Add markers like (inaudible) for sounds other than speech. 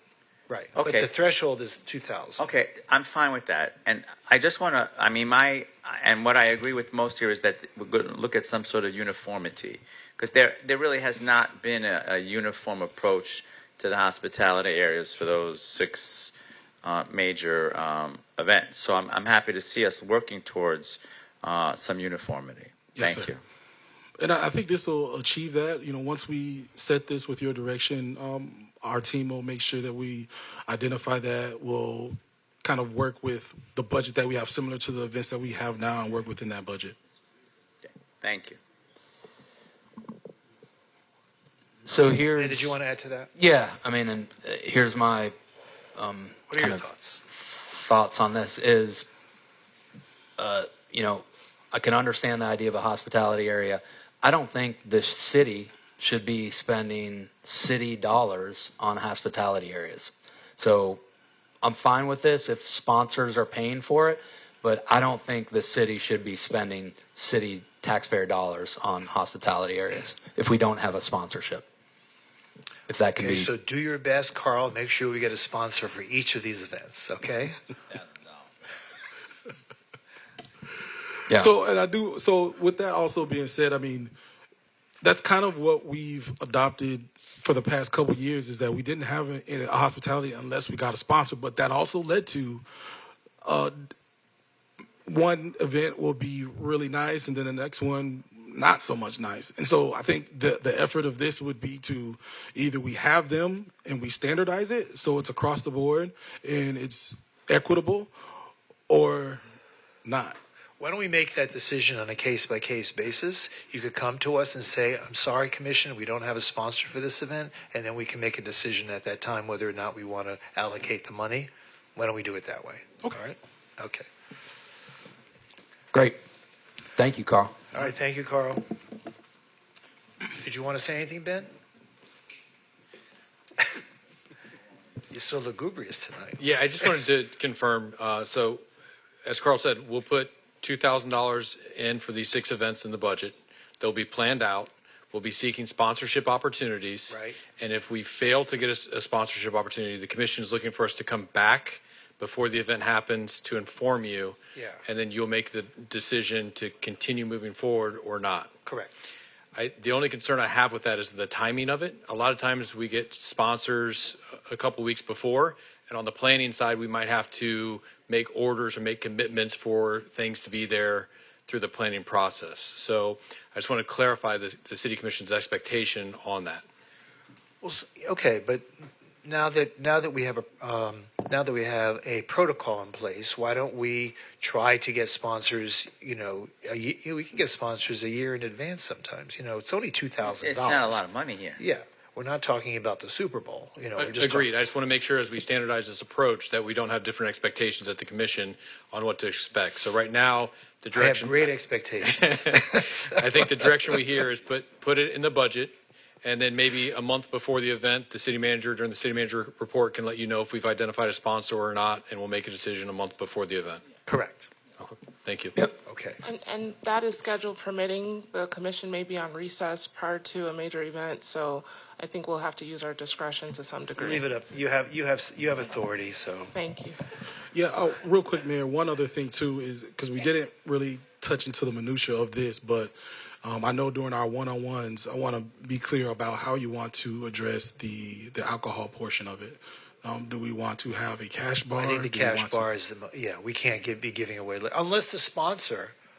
Right. Okay. But the threshold is two thousand. Okay, I'm fine with that. And I just want to, I mean, my, and what I agree with most here is that we're going to look at some sort of uniformity. Because there, there really has not been a, a uniform approach to the hospitality areas for those six uh, major um, events. So I'm, I'm happy to see us working towards uh, some uniformity. Yes, Thank sir. you. And I, I think this will achieve that. You know, once we set this with your direction, um, our team will make sure that we identify that. We'll kind of work with the budget that we have, similar to the events that we have now, and work within that budget. Thank you. So here's. And did you want to add to that? Yeah, I mean, and uh, here's my um, What are kind your of thoughts? thoughts on this is, uh, you know, I can understand the idea of a hospitality area. I don't think the city should be spending city dollars on hospitality areas. So I'm fine with this if sponsors are paying for it, but I don't think the city should be spending city taxpayer dollars on hospitality areas if we don't have a sponsorship. If that can Okay, be so do your best, Carl. Make sure we get a sponsor for each of these events. Okay. Yeah. So, and I do. So, with that also being said, I mean, that's kind of what we've adopted for the past couple years is that we didn't have a, a hospitality unless we got a sponsor, but that also led to. Uh, one event will be really nice and then the next one not so much nice. And so I think the the effort of this would be to either we have them and we standardize it so it's across the board and it's equitable or not. Why don't we make that decision on a case by case basis? You could come to us and say, I'm sorry, Commissioner, we don't have a sponsor for this event, and then we can make a decision at that time whether or not we want to allocate the money. Why don't we do it that way? Okay. All right. Okay. Great. Thank you, Carl. All right. Thank you, Carl. Did you want to say anything, Ben? (laughs) You're so lugubrious tonight. Yeah, I just wanted to confirm, uh, so as Carl said, we'll put $2,000 in for these six events in the budget. They'll be planned out. We'll be seeking sponsorship opportunities. Right. And if we fail to get a s- a sponsorship opportunity, the commission is looking for us to come back before the event happens to inform you. Yeah. And then you'll make the decision to continue moving forward or not. Correct. I, the only concern I have with that is the timing of it. A lot of times we get sponsors a couple weeks before, and on the planning side, we might have to make orders or make commitments for things to be there through the planning process. So I just want to clarify the, the city commission's expectation on that. Well, s- okay, but now that now that we have a um, now that we have a protocol in place, why don't we try to get sponsors? You know, a, ye- we can get sponsors a year in advance sometimes. You know, it's only two thousand It's dollars. not a lot of money here. Yeah, we're not talking about the Super Bowl. You know, we're just Uh, Agreed. I just want to make sure as we standardize this approach that we don't have different expectations at the commission on what to expect. So right now, the Talking, I have direction. great (laughs) expectations. I think the direction we hear is put, put it in the budget, and then maybe a month before the event, the city manager, during the city manager report, can let you know if we've identified a sponsor or not, and we'll make a decision a month before the event. Correct. Okay. Thank you. Okay. And, and that is scheduled permitting. The commission may be on recess prior to a major event, so I think we'll have to use our discretion to some degree. Leave it up. You have you have s- you have authority. So Thank you. Yeah, oh, real quick, Mayor. One other thing too is because we didn't really touch into the minutia of this, but um, I know during our one-on-ones, I want to be clear about how you want to address the the alcohol portion of it. Um, do we want to have a cash bar? I think the Do we cash want to- bar is the mo- yeah. We can't give, be giving away li- unless the sponsor